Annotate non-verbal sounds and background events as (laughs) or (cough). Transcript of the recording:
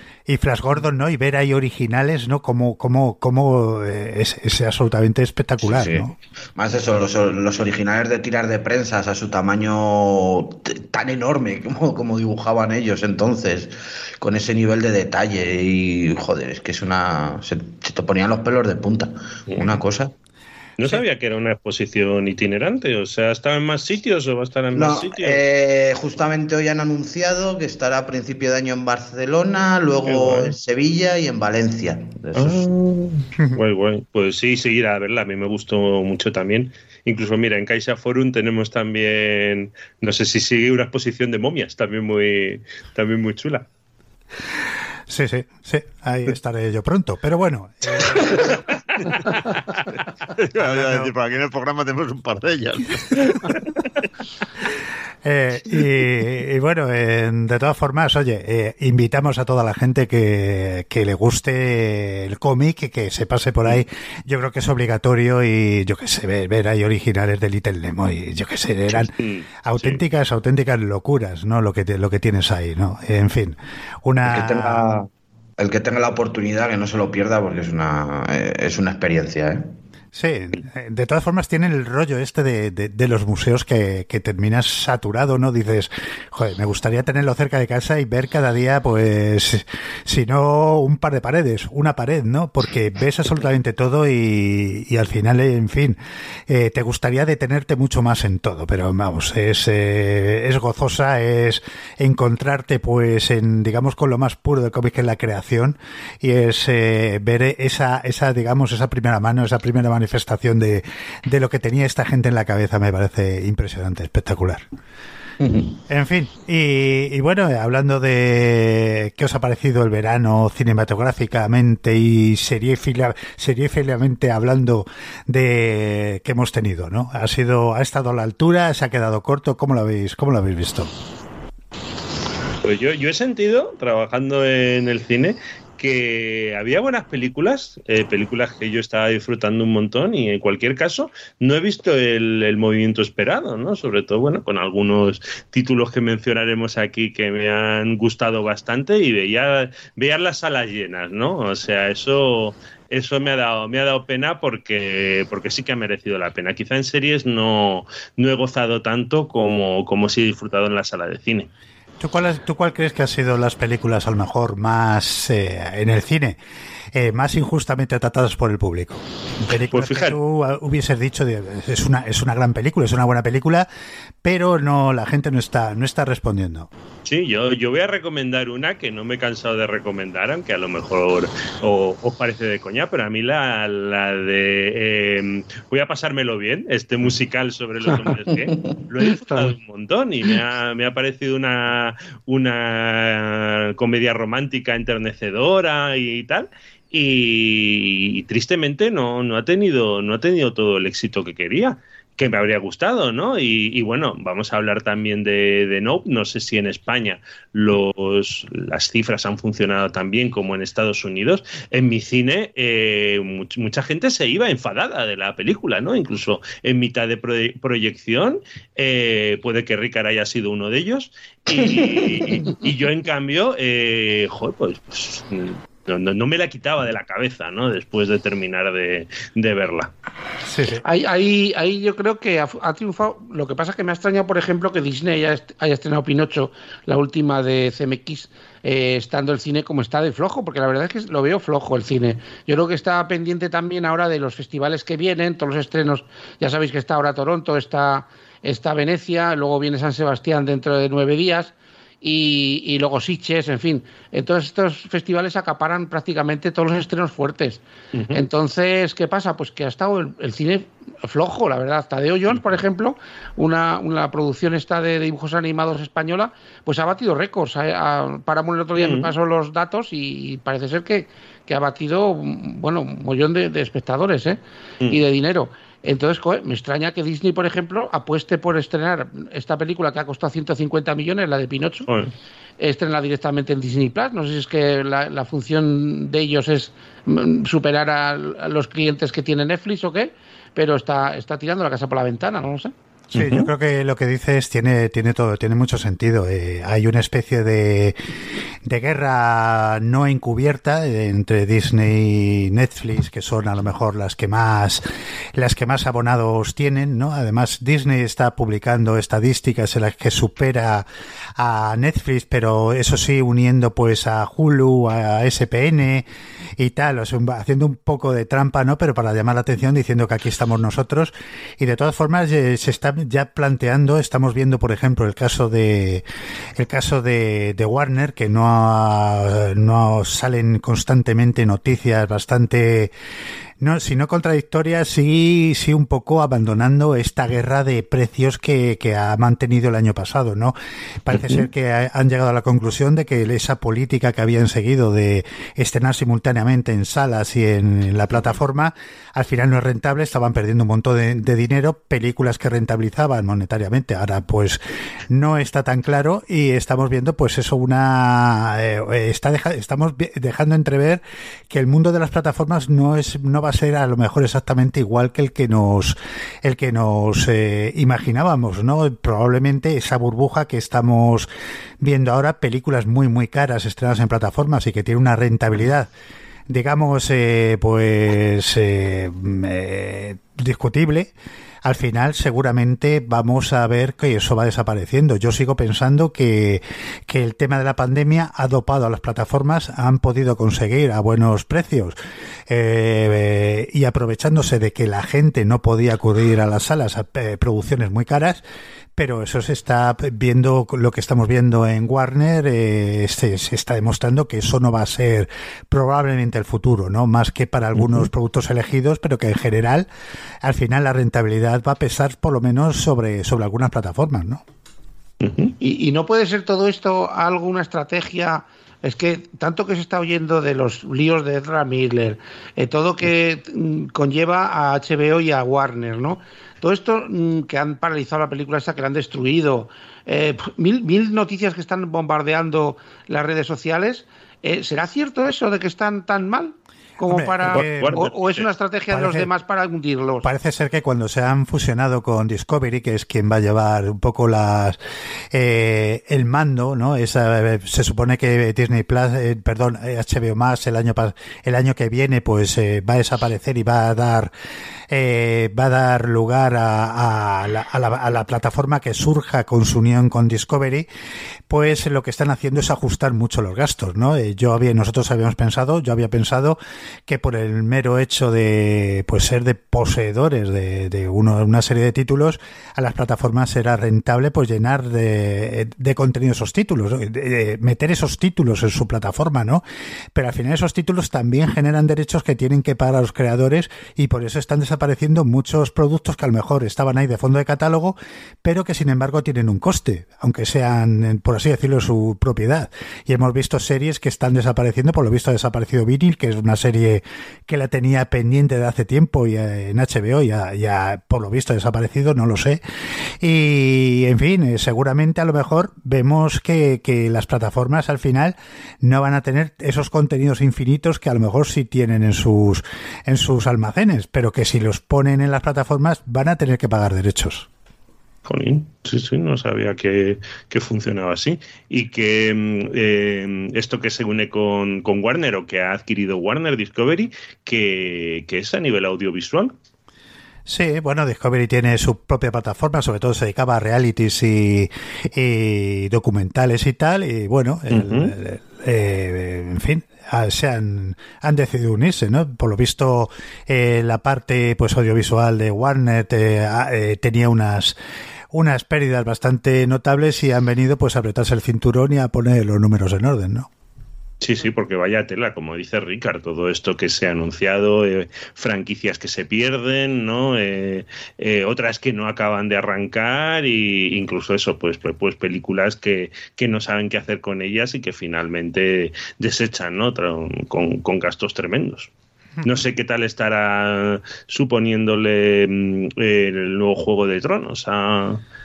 Y Flash Gordon, ¿no? Y ver ahí originales, ¿no? Como, como, como eh, es, es absolutamente espectacular, Sí, sí. ¿no? Más eso, los, los originales de tirar de prensas a su tamaño tan enorme como, como dibujaban ellos entonces, con ese nivel de detalle y joder, es que es una... Se, se te ponían los pelos de punta, una cosa. No sabía que era una exposición itinerante, o sea, ¿estaba en más sitios o va a estar en más sitios? Eh, justamente hoy han anunciado que estará a principio de año en Barcelona, luego en Sevilla y en Valencia. Ah, guay, guay. Pues sí, seguir a verla, a mí me gustó mucho también. Incluso, mira, en Caixa Forum tenemos también, no sé si sigue una exposición de momias, también muy, también muy chula. Sí, sí, sí, ahí estaré yo pronto. Pero bueno. Eh... (laughs) (laughs) aquí en el programa tenemos un par de ellas. (laughs) Eh, y, bueno, de todas formas, oye, eh, invitamos a toda la gente que, que le guste el cómic, que se pase por ahí. Yo creo que es obligatorio y yo que sé, ver, ver ahí originales de Little Nemo y yo que sé, eran auténticas, auténticas locuras, ¿no? Lo que, lo que tienes ahí, ¿no? En fin, una el que tenga la oportunidad que no se lo pierda porque es una, eh, es una experiencia. ¿eh? Sí, de todas formas tienen el rollo este de, de, los museos que, terminas saturado, ¿no? Dices, joder, me gustaría tenerlo cerca de casa y ver cada día, pues, si no un par de paredes, una pared, ¿no? Porque ves absolutamente todo y, y al final, en fin, eh, te gustaría detenerte mucho más en todo, pero vamos, es, eh, es gozosa, es encontrarte, pues, en, digamos, con lo más puro del cómic que es la creación y es eh, ver esa, esa, digamos, esa primera mano, esa primera mano manifestación de, de lo que tenía esta gente en la cabeza me parece impresionante, espectacular. En fin, y, bueno, hablando de qué os ha parecido el verano cinematográficamente y seriefilamente hablando de que hemos tenido, ¿no? Ha sido, ha estado a la altura, se ha quedado corto, ¿cómo lo habéis, cómo lo habéis visto? Pues yo, yo he sentido, trabajando en el cine, que había buenas películas, eh, películas que yo estaba disfrutando un montón y en cualquier caso no he visto el, movimiento esperado, ¿no? Sobre todo, bueno, con algunos títulos que mencionaremos aquí que me han gustado bastante y veía, veía las salas llenas, ¿no? O sea, eso eso me ha dado me ha dado pena porque porque sí que ha merecido la pena. Quizá en series no, no he gozado tanto como como si he disfrutado en la sala de cine. ¿Tú cuál, ¿Tú cuál crees que han sido las películas a lo mejor más eh, en el cine? Eh, más injustamente tratadas por el público. Películas pues que tú hubieses dicho es una es una gran película, es una buena película, pero no la gente no está no está respondiendo. Sí, yo, yo voy a recomendar una que no me he cansado de recomendar, aunque a lo mejor os parece de coña, pero a mí la, la de em, Voy a pasármelo bien, este musical sobre los hombres que lo he disfrutado un montón y me ha, me ha parecido una, una comedia romántica enternecedora y tal y, tristemente no, no, ha tenido, no ha tenido todo el éxito que quería que me habría gustado, ¿no? Y, bueno, vamos a hablar también de, de. No sé si en España los, las cifras han funcionado tan bien como en Estados Unidos. En mi cine, eh, mucha gente se iba enfadada de la película, ¿no? Incluso en mitad de proyección, eh, puede que Ricard haya sido uno de ellos. Y, yo, en cambio, eh, joder, pues no, me la quitaba de la cabeza, ¿no? Después de terminar de, verla. Sí, Ahí, ahí, yo creo que ha, triunfado. Lo que pasa es que me ha extrañado, por ejemplo, que Disney haya, estrenado Pinocho, la última de CMX, eh, estando el cine como está de flojo, porque la verdad es que lo veo flojo el cine. Yo creo que está pendiente también ahora de los festivales que vienen, todos los estrenos. Ya sabéis que está ahora Toronto, está, está Venecia, luego viene San Sebastián dentro de nueve días y, luego Sitges, en fin. Entonces estos festivales acaparan prácticamente todos los estrenos fuertes. Entonces, ¿qué pasa? Pues que ha estado el, cine flojo, la verdad. Tadeo Jones, por ejemplo, una, una producción esta de, dibujos animados española, pues ha batido récords. Para el otro día me pasó los datos y parece ser que, que ha batido, bueno, un mollón de, espectadores ¿eh? y de dinero. Entonces, me extraña que Disney, por ejemplo, apueste por estrenar esta película que ha costado 150 millones, la de Pinocho, estrenar directamente en Disney Plus. No sé si es que la, función de ellos es mm, superar a, los clientes que tiene Netflix o qué, pero está, está tirando la casa por la ventana, no lo sé. Sí, yo creo que lo que dices tiene, tiene todo, tiene mucho sentido. Eh, hay una especie de, de guerra no encubierta entre Disney y Netflix, que son a lo mejor las que más, las que más abonados tienen, ¿no? Además, Disney está publicando estadísticas en las que supera a Netflix, pero eso sí, uniendo pues a Hulu, a SPN y tal, o sea, haciendo un poco de trampa, ¿no? Pero para llamar la atención, diciendo que aquí estamos nosotros. Y de todas formas, eh, se está ya planteando, estamos viendo, por ejemplo, el caso de el caso de, de Warner, que no, no salen constantemente noticias bastante no, si no contradictoria, sí, sí un poco abandonando esta guerra de precios que, que ha mantenido el año pasado, ¿no? Parece ser que han llegado a la conclusión de que esa política que habían seguido de estrenar simultáneamente en salas y en, la plataforma, al final no es rentable, estaban perdiendo un montón de, dinero, películas que rentabilizaban monetariamente, ahora pues no está tan claro y estamos viendo pues eso una eh, está estamos dejando entrever que el mundo de las plataformas no es no va ser a lo mejor exactamente igual que el que nos el que nos eh, imaginábamos, ¿no? Probablemente esa burbuja que estamos viendo ahora, películas muy muy caras estrenadas en plataformas y que tiene una rentabilidad digamos eh, pues eh, discutible al final seguramente vamos a ver que eso va desapareciendo. Yo sigo pensando que, que el tema de la pandemia ha dopado a las plataformas, han podido conseguir a buenos precios eh, y aprovechándose de que la gente no podía acudir a las salas a eh, producciones muy caras, pero eso se está viendo, lo que estamos viendo en Warner, eh, se, está demostrando que eso no va a ser probablemente el futuro, ¿no? Más que para algunos productos elegidos, pero que en general, al final la rentabilidad va a pesar por lo menos sobre, sobre algunas plataformas, ¿no? ¿Y, no puede ser todo esto alguna estrategia? Es que tanto que se está oyendo de los líos de Ezra Miller, eh, todo que mm, conlleva a HBO y a Warner, ¿no? Todo esto mm, que han paralizado la película esta, que la han destruido, eh, mil, mil, noticias que están bombardeando las redes sociales, eh, ¿será cierto eso de que están tan mal? Como para o, es una estrategia de los demás para hundirlos. Parece ser que cuando se han fusionado con Discovery, que es quien va a llevar un poco las eh, el mando, ¿no? Esa, se supone que Disney Plus, perdón, HBO más el año el año que viene, pues va a desaparecer y va a dar eh, va a dar lugar a, la, a, la, plataforma que surja con su unión con Discovery, pues lo que están haciendo es ajustar mucho los gastos, ¿no? Eh, yo había, nosotros habíamos pensado, yo había pensado que por el mero hecho de pues ser de poseedores de, una serie de títulos, a las plataformas era rentable pues llenar de, de contenido esos títulos, meter esos títulos en su plataforma, ¿no? Pero al final esos títulos también generan derechos que tienen que pagar a los creadores y por eso están desapareciendo apareciendo muchos productos que a lo mejor estaban ahí de fondo de catálogo, pero que sin embargo tienen un coste, aunque sean, por así decirlo, su propiedad. Y hemos visto series que están desapareciendo, por lo visto ha desaparecido Vinyl, que es una serie que la tenía pendiente de hace tiempo y eh, en HBO ya, ya por lo visto ha desaparecido, no lo sé. Y en fin, eh, seguramente a lo mejor vemos que, que las plataformas al final no van a tener esos contenidos infinitos que a lo mejor sí tienen en sus, en sus almacenes, pero que si los ponen en las plataformas van a tener que pagar derechos. Jolín, sí, sí, no sabía que, funcionaba así. Y que mm, eh, esto que se une con, Warner o que ha adquirido Warner Discovery, que, es a nivel audiovisual. Sí, bueno, Discovery tiene su propia plataforma, sobre todo se dedicaba a realities y, documentales y tal, y bueno, eh, en fin, se han, han decidido unirse, ¿no? Por lo visto, eh, la parte pues audiovisual de Warner eh, tenía unas unas pérdidas bastante notables y han venido pues a apretarse el cinturón y a poner los números en orden, ¿no? Sí, sí, porque vaya tela, como dice Ricard, todo esto que se ha anunciado, eh, franquicias que se pierden, ¿no? Eh, eh, otras que no acaban de arrancar e incluso eso, pues, pues, pues, películas que, que, no saben qué hacer con ellas y que finalmente desechan, ¿no? Con, con gastos tremendos. No sé qué tal estará suponiéndole mm, el nuevo Juego de Tronos a,